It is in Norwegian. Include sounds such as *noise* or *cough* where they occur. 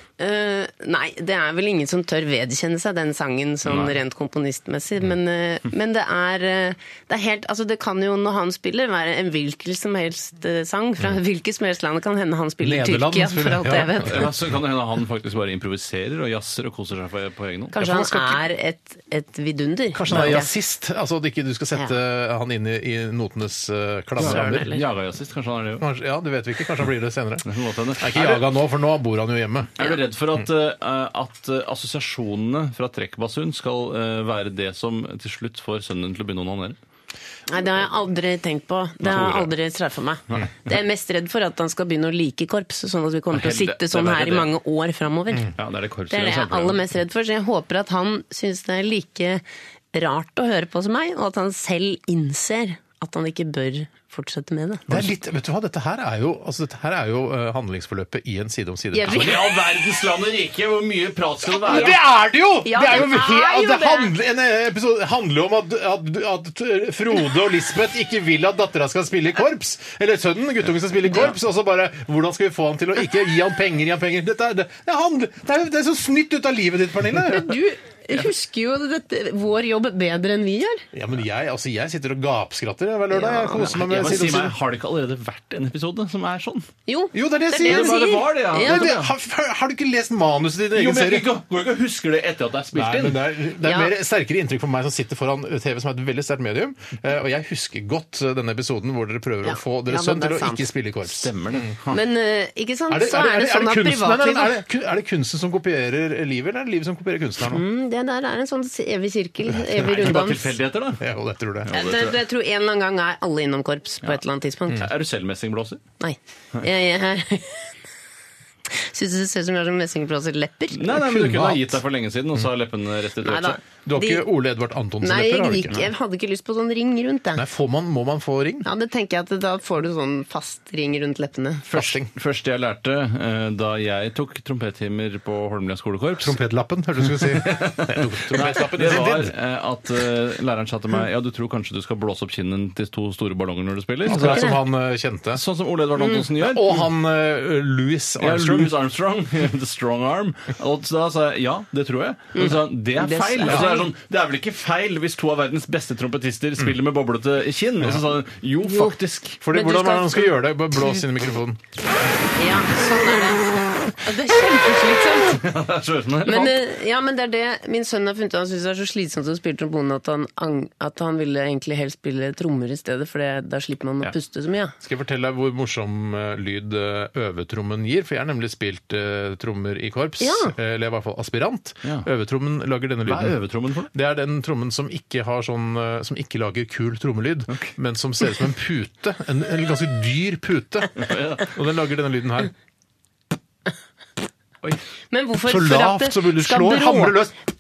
Eh, nei, det er vel ingen som tør vedkjenne seg den sangen sånn Nei. rent komponistmessig. Mm. Men, eh, men det er eh, det er helt, altså det kan jo når han spiller være en hvilken som helst eh, sang fra hvilket som helst land. Det kan hende han spiller Mm. Nederland Tyrkia, spiller- for alt jeg ja. vet. Ja, så kan det hende han faktisk bare improviserer og jazzer og koser seg på, på egen hånd. Kanskje for han han skal ikke- er et, et vidunder. Kanskje han er Ja. jazzist? Altså at ikke du skal sette han inn i, i notenes uh, Søren, klasserammer? eller? Jaga-jazzist, kanskje han er det jo. Kanskje- Ja, det vet vi ikke. Kanskje han blir det senere. Det kan godt hende. Er ikke jaga nå, for nå bor han jo hjemme. Er du redd for at, eh, at eh, assosiasjonene fra trekkbasun skal eh, være det som til slutt får sønnen din til å begynne å onanere? Nei, det har jeg aldri tenkt på. Det har jeg aldri treffa meg. Jeg er mest redd for at han skal begynne å like korps, sånn at vi kommer til å Nei, det- sitte det sånn er her det. i mange år framover. Mm. Ja, det er det Det er det jeg er aller mest redd for, så jeg håper at han syns det er like rart å høre på som meg, og at han selv innser at han ikke bør fortsette med det. Det er litt, vet du hva, Dette her er jo, altså, dette her er jo eh, handlingsforløpet i en side om side. Jeg vil- Men i all verdens land og rike, hvor mye prat skal det Ja, være? Det er det jo! Ja, det er jo, den er he- jo det det. handler, en eh, episode handler jo om at, at, at Frode og Lisbeth ikke vil at dattera skal spille i korps. Eller sønnen, guttungen, skal spille i korps. Og så bare Hvordan skal vi få han til å ikke gi han penger, gi han penger? Dette er, det, det, handler, det, er, det er så snytt ut av livet ditt, Pernille. Du husker jo dette, vår jobb bedre enn vi gjør. Ja, men jeg, altså, jeg sitter og gapskratter hver lørdag. Jeg koser meg Jeg med bare side sier om meg, side. Har det ikke allerede vært en episode som er sånn? Jo, Jo, det er det jeg han sier. Det var det, ja. Nei, Ja. det, har, har du ikke lest manuset i din Jo, egen men jeg serie? går ikke- går ikke og husker det etter at det er Nei, spilt men inn. det er, det er Ja. mer sterkere inntrykk for meg som sitter foran TV, som er et veldig sterkt medium. Eh, Og jeg husker godt eh, denne episoden hvor dere prøver Ja. å få Ja, men deres sønn det er til å sant. ikke spille i korps. Stemmer det. Men eh, ikke sant, Er det, så er, det, er det sånn at kunsten, er, det, er, privatlivet det, kun- er det kunsten som kopierer livet, eller er det livet som kopierer kunstneren? Mm, Det der er en sånn evig sirkel, evig Ikke bare runddans. tilfeldigheter, da. Ja, og det tror jeg. Jeg, jeg, jeg tror en eller annen gang er alle innom korps på et eller annet tidspunkt. Er du selv messingblåser? Nei. Jeg, *laughs* jeg syns det ser ut som jeg har sånn messingblåserlepper. Nei, nei, men du Kunne kunne ha hatt. gitt deg for lenge siden, og så har leppene rettet Nei ut da. seg. Du har De- ikke Ole Edvard Antonsen Nei, lepper? har du jeg, ikke? gikk, jeg hadde ikke lyst på sånn ring rundt det. Nei, får man, må man få ring? Ja, det tenker jeg at Da får du sånn fast ring rundt leppene. Fasting. Første jeg lærte eh, da jeg tok trompettimer på Holmlia skolekorps Trompetlappen, hørte du skulle *laughs* si. Jeg tok Trompetlappen i det var sin tid. eh, at eh, læreren sa til meg Ja, du tror kanskje du skal blåse opp kinnen til to store ballonger når du spiller? Så, Akkurat som han eh, kjente. sånn som Ole Edvard Mm. Antonsen gjør. Og han eh, Louis Ja, Armstrong. Louis Armstrong. *laughs* The strong arm. Og så da sa jeg ja, det tror jeg. Og så sa han det er Mm. Det er feil. feil. Og så er det, sånn, det er vel ikke feil hvis to av verdens beste trompetister Mm. spiller med boblete kinn? Og så sa han jo, faktisk. Fordi, Men du skal- hvordan er det han skal gjøre det? Bare blås inn i mikrofonen. Ja, sånn er det. Ja, Det er *laughs* kjempeslitsomt. Det er så rørende. Men, eh, ja, men det er det min sønn har funnet ut. Han syns det er så slitsomt å spille trombone at han, ang- at han ville egentlig helst spille trommer i stedet, for det, da slipper man å puste så mye. Skal jeg fortelle deg hvor morsom eh, lyd eh, øvetrommen gir? For jeg har nemlig spilt eh, trommer i korps, eh, Ja. eller i hvert fall aspirant. Ja. Øvetrommen lager denne eh, Hva er lyden. øvetrommen *laughs* for? Det er den trommen som ikke, har sånn, eh, som ikke lager kul trommelyd, men som ser ut som en pute. En, en ganske dyr pute. Og den lager denne lyden her. Men hvorfor, Så for at lavt det som du skal slår, brå- hamrer løs.